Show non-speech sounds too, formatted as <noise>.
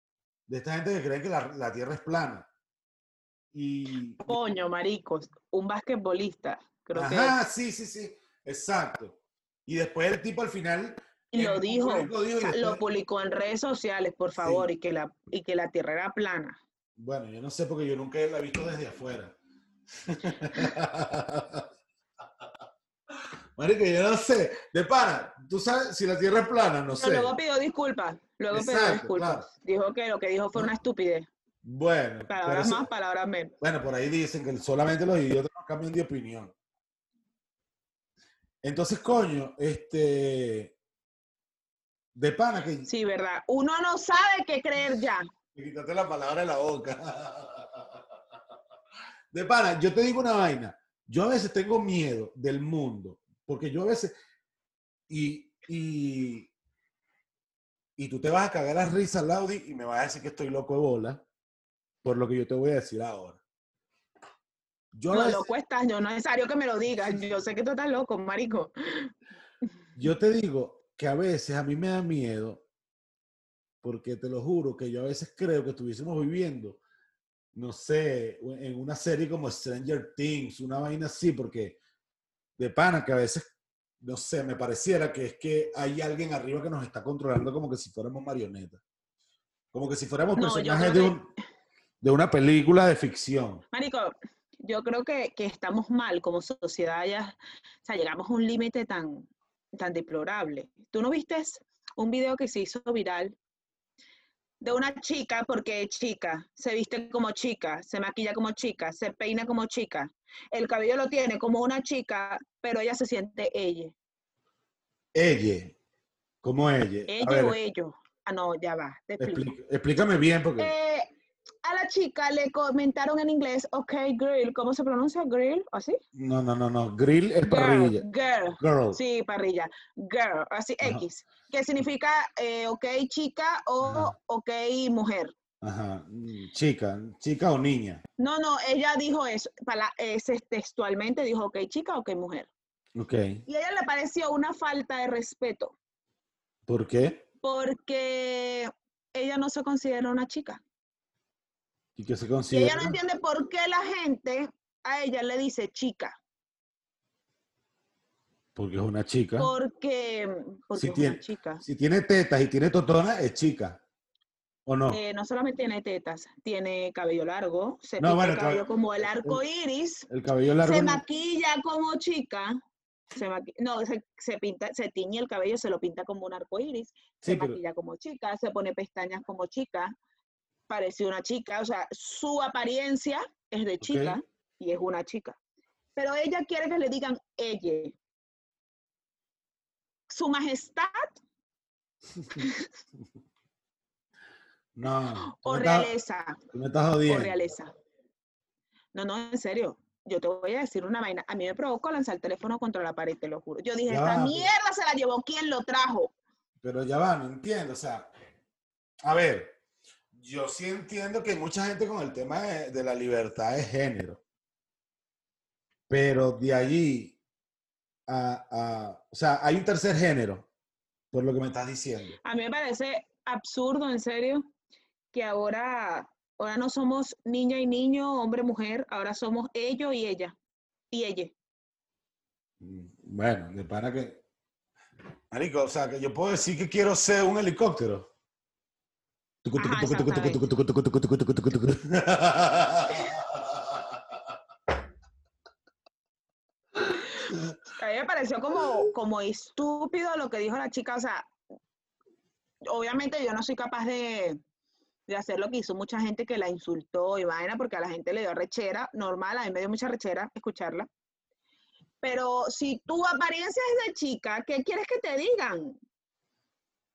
de esta gente que cree que la, la Tierra es plana. Y, Coño, maricos, un basquetbolista, creo que Ajá, sí, sí, sí, exacto. Y después el tipo al final y lo dijo, público dijo o y sea, lo publicó en redes sociales, por favor, y que la y que la tierra era plana. Bueno, yo no sé porque yo nunca la he visto desde afuera. <laughs> Marico, yo no sé. De pana, tú sabes si la Tierra es plana, no Pero sé. luego pidió disculpas, luego pidió Exacto, disculpas. claro. Dijo que lo que dijo fue una estupidez. Bueno, Palabras eso- más, palabras menos. bueno, por ahí dicen que solamente los idiotas no cambian de opinión. Entonces, coño, este. De pana que. Sí, verdad. Uno no sabe qué creer ya. Me quitaste la palabra de la boca. <laughs> De pana, yo te digo una vaina. Yo a veces tengo miedo del mundo, porque yo a veces. Y, y, y tú te vas a cagar la risa, Laudi, y me vas a decir que estoy loco de bola, por lo que yo te voy a decir ahora. Yo a No, veces- loco estás, yo no es necesario que me lo digas. Yo sé que tú estás loco, marico. Yo te digo que a veces a mí me da miedo, porque te lo juro que yo a veces creo que estuviésemos viviendo, no sé, en una serie como Stranger Things, una vaina así, porque de pana que a veces, no sé, me pareciera que es que hay alguien arriba que nos está controlando como que si fuéramos marionetas. Como que si fuéramos No, personajes de, un- de una película de ficción. Marico, yo creo que, que estamos mal como sociedad ya, o sea, llegamos a un límite tan, tan deplorable. ¿Tú no viste un video que se hizo viral de una chica, porque es chica, se viste como chica, se maquilla como chica, se peina como chica, el cabello lo tiene como una chica, pero ella se siente ella. Ella. ¿Cómo ella? Ella o ellos. Ah, no, ya va. te explico. Explí- explícame bien porque... Eh, la chica le comentaron en inglés, ok, grill, ¿cómo se pronuncia grill? ¿Así? No, no, no, no. Grill es Girl, parrilla. girl. Girl. Sí, parrilla. Girl, así Ajá. X. Que significa, eh, ok, chica o Ajá. ok, mujer. Ajá. Chica, chica o niña. No, no, ella dijo eso, para, ese textualmente dijo, ok, chica, ok, mujer. Ok. Y a ella le pareció una falta de respeto, ¿Por qué? porque ella no se considera una chica. ¿Y qué se Y considera? ella no entiende por qué la gente a ella le dice chica, Porque es una chica. porque, porque Si es tiene- una chica. Si tiene tetas y tiene totona, es chica. ¿O no? Eh, no solamente tiene tetas, tiene cabello largo, se No, pinta bueno, el cabello como el arco iris, El cabello largo. se no- maquilla como chica, se no, se, se pinta, se tiñe el cabello, se lo pinta como un arco iris, Sí, se pero- maquilla como chica, se pone pestañas como chica, parece una chica, o sea, su apariencia es de chica y es una chica. Pero ella quiere que le digan ella. Su majestad <laughs> No. o realeza. me estás o realeza. No, no, en serio. Yo te voy a decir una vaina. A mí me provocó lanzar el teléfono contra la pared, te lo juro. Yo dije, Ya esta va, pero- mierda se la llevó quien lo trajo. Pero ya va, no entiendo. O sea, a ver, yo sí entiendo que hay mucha gente con el tema de, de la libertad de género. Pero de allí a, a- O sea, hay un tercer género, por lo que me estás diciendo. A mí me parece absurdo, en serio, que ahora, ahora no somos niña y niño, hombre, mujer, ahora somos ellos y ella. Y ella. Mm, Bueno, de pana que. Marico, o sea, que yo puedo decir que quiero ser un helicóptero. A mí me pareció como, como estúpido lo que dijo la chica, o sea, obviamente yo no soy capaz de, de hacer lo que hizo mucha gente que la insultó y vaina, porque a la gente le dio rechera, normal, a mí me dio mucha rechera escucharla. Pero si tu apariencia es de chica, ¿qué quieres que te digan?